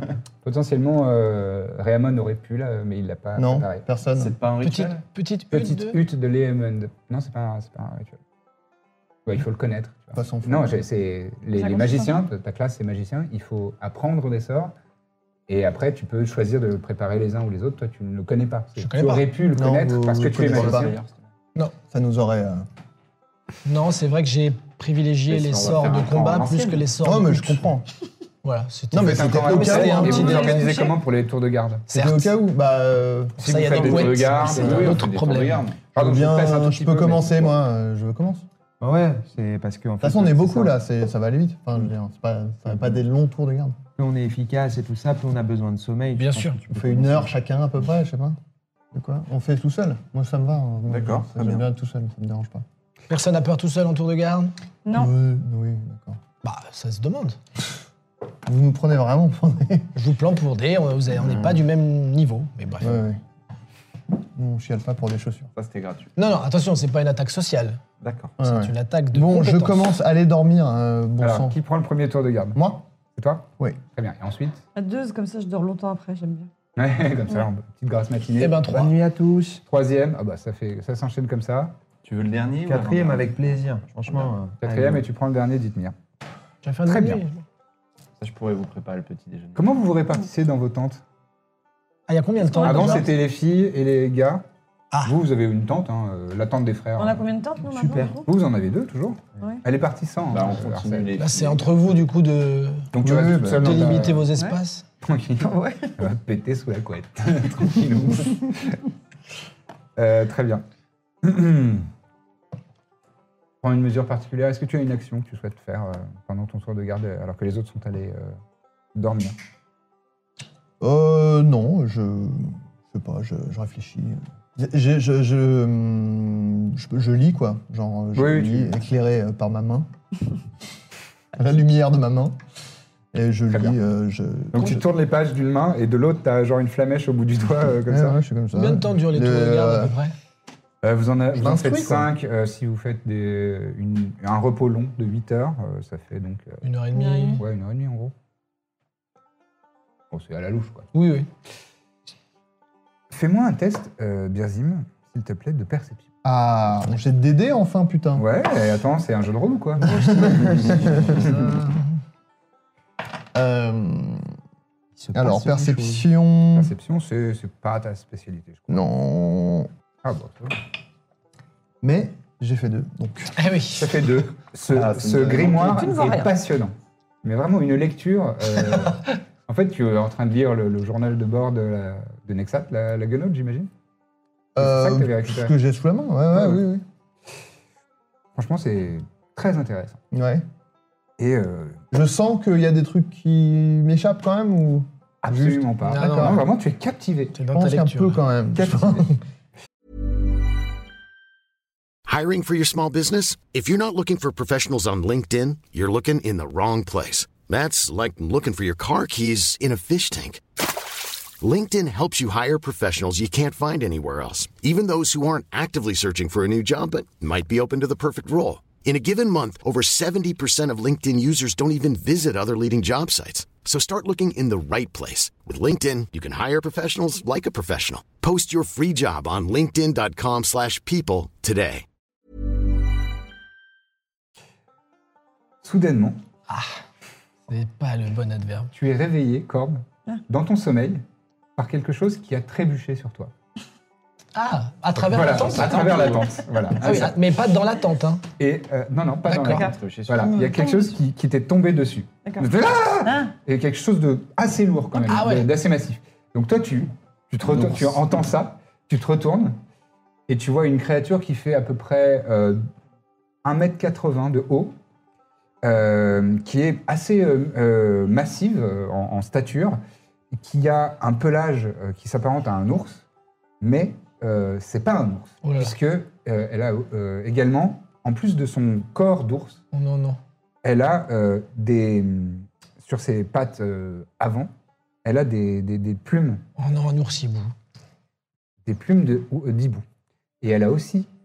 Potentiellement, euh, Réamon aurait pu, là, mais il l'a pas Non, préparé. Ah. personne. C'est pas un Petite, rituel petite, hutte Petite de- hutte de Léamond. Non, c'est pas, un- c'est pas un rituel. Ouais, il faut le connaître. tu vois. Pas son fond. Non, j'ai- c'est les, Ça les compte magiciens, ta- ta classe c'est magicien, il faut apprendre des sorts et après tu peux choisir de préparer les uns ou les autres. Toi tu ne le connais pas. Je tu connais pas. aurais pu le Non, connaître vous- parce que vous tu es connaissez magicien. D'ailleurs, c'était- Ça nous aurait. euh, Non, c'est vrai que j'ai privilégié Mais si les on va sorts faire de un camp à combat plus l'ancienne. que les sorts. Non, de mais je hutte. comprends. Voilà, c'était. Non, mais C'est c'était encore un au peu cas ça. où, hein. Et vous vous Petit organisez déjeuner. comment pour les tours de garde C'était au Certes. cas où, bah. euh, Si vous ça, il y a faites des des tours de couettes, garde, euh, c'est oui, un on fait autre des tours de problème. garde. je Pardon, veux je vous bien, presse un tout je petit peux peu, mais- commencer, moi. euh, Je commence. De Bah ouais, c'est parce qu'en toute façon, on est beaucoup ça. là, c'est- ça va aller vite. Enfin, je veux dire, c'est pas- ça va pas des longs tours de garde. Plus on est efficace et tout ça, plus on a besoin de sommeil. Bien Je pense sûr. que tu Mm. On peux fait une commencer. heure chacun à peu près, je sais pas. De quoi On fait tout seul. Moi, ça me va. hein. Moi, D'accord, ça- très J'aime bien. bien être tout seul, ça me dérange pas. Personne n'a peur tout seul en tour de garde Non. Oui, oui, d'accord. Bah, ça se demande. Vous me prenez vraiment pour des. Ouais, Je vous plante pour des, on vous avez- on n'est pas du même niveau, mais bref. ouais. Nous, on chiale pas pour des chaussures. Ça, c'était gratuit. Non, non, attention, c'est pas une attaque sociale, D'accord. Ouais, c'est ouais. une attaque de. Bon, je compétence. commence à aller dormir, euh, bon Alors, sang. qui prend le premier tour de garde Moi C'est toi Oui. Très bien. Et ensuite À deux, comme ça, je dors longtemps après, j'aime bien. Ouais, comme ça, en petite grasse matinée. Eh ben, trois. Bonne nuit à tous. Troisième, ah bah ça fait, ça s'enchaîne comme ça. Tu veux le dernier ou Quatrième l'avant-dernier avec plaisir, franchement. euh, Quatrième allez. et tu prends le dernier, dites-moi. Tu vas faire une Très nuit. bien. Ça, je pourrais vous préparer le petit déjeuner. Comment vous vous répartissez dans vos tentes Ah, il y a combien de temps Avant, déjà c'était les filles et les gars. Ah. Vous, vous avez une tente, hein, euh, la tente des frères. On a combien de temps, nous, Super. maintenant Vous, vous en avez deux, toujours Ouais. Elle est partie sans. Bah, hein, on euh, continue Arsène. les. Là, c'est entre vous, du coup, de Donc tu Oui, restes oui, toute bah, seule dans ta- délimiter vos espaces. Tranquille. Elle va péter sous la couette. Tranquillou. Euh, très bien. Prends une mesure particulière. Est-ce que tu as une action que tu souhaites faire euh, pendant ton tour de garde euh, alors que les autres sont allés euh, dormir Euh, non, je. Je sais pas, je, je réfléchis. Je, je, je, hum, je, je lis, quoi. Genre, je Oui, oui, lis, tu- éclairé euh, par ma main. la lumière de ma main. Et je Très lis, bien. euh, je. Donc tu je- tournes les pages d'une main et de l'autre, tu as genre une flamèche au bout du doigt euh, comme Ouais, ça. ouais, je suis comme ça. Combien de temps durent les tours de Le- garde à peu près Euh, vous en, a- Je vous en m'instruis, faites quoi. 5 si vous faites des, une- un repos long de 8 heures. euh, ça fait donc euh, Une heure et Une heure et demie. Mmh. demie. ouais, une heure et demie en gros. Bon, c'est à la louche quoi. Oui, oui. Fais-moi un test, euh, Birzim, s'il te plaît, de perception. Ah, j'ai DD enfin, putain. Ouais, et attends, c'est un jeu de rôle ou quoi Euh, Il se passe Ah, alors, quelque chose. perception. Perception, Ah, c'est c'est pas ta spécialité, je crois. Non. Ah bon, ça va. Mais j'ai fait deux, donc. Ah oui. ça fait deux. Ce, Ah, c'est ce une- grimoire Tu ne vois est rien. passionnant. Mais vraiment, une lecture... euh, en fait, tu es en train de lire le, le journal de bord de, la, de Nexat, la, la guenote, j'imagine C'est ça que t'avais Euh, récupéré. Ah, ce que j'ai sous la main, ouais, Ouais, ouais, ouais. oui, Franchement, c'est très intéressant. oui. Ouais. Et euh, Je sens qu'il y a des trucs qui m'échappent quand même ou Absolument pas. Non, Non, non. vraiment, tu es captivé. C'est Je dans ta pense qu'un lecture. peu quand même. Captivé. Hiring for your small business? If you're not looking for professionals on LinkedIn, you're looking in the wrong place. That's like looking for your car keys in a fish tank. LinkedIn helps you hire professionals you can't find anywhere else, even those who aren't actively searching for a new job but might be open to the perfect role. In a given month, over 70% of LinkedIn users don't even visit other leading job sites. So start looking in the right place. With LinkedIn, you can hire professionals like a professional. Post your free job on linkedin.com/people slash people today. Soudainement, C'est pas le bon adverbe. tu es réveillé, Corbe, Ah. dans ton sommeil, par quelque chose qui a trébuché sur toi. Ah, à travers voilà, la tente à travers la tente. Voilà. Ah oui, ah, mais pas dans la tente. Hein. Et euh, non, non, pas dans la D'accord. tente. Trébuché sur Voilà, il y a Mmh. quelque chose qui, qui t'est tombé dessus. D'accord. Ah Ah, Et quelque chose de assez lourd quand même, Ah ouais. de- d'assez massif. Donc toi, tu, tu te retournes, Lourd. tu entends ça, tu te retournes et tu vois une créature qui fait à peu près euh, 1m80 de haut, euh, qui est assez euh, euh, massive euh, en, en stature, qui a un pelage euh, qui s'apparente à un ours, mais euh, c'est pas un ours, Oh là là. puisque euh, elle a euh, également, en plus de son corps d'ours, Oh non, non. elle a euh, des sur ses pattes euh, avant, elle a des, des- des plumes, Oh non, un oursibou. des plumes de ou- euh, d'hibou. Et elle a aussi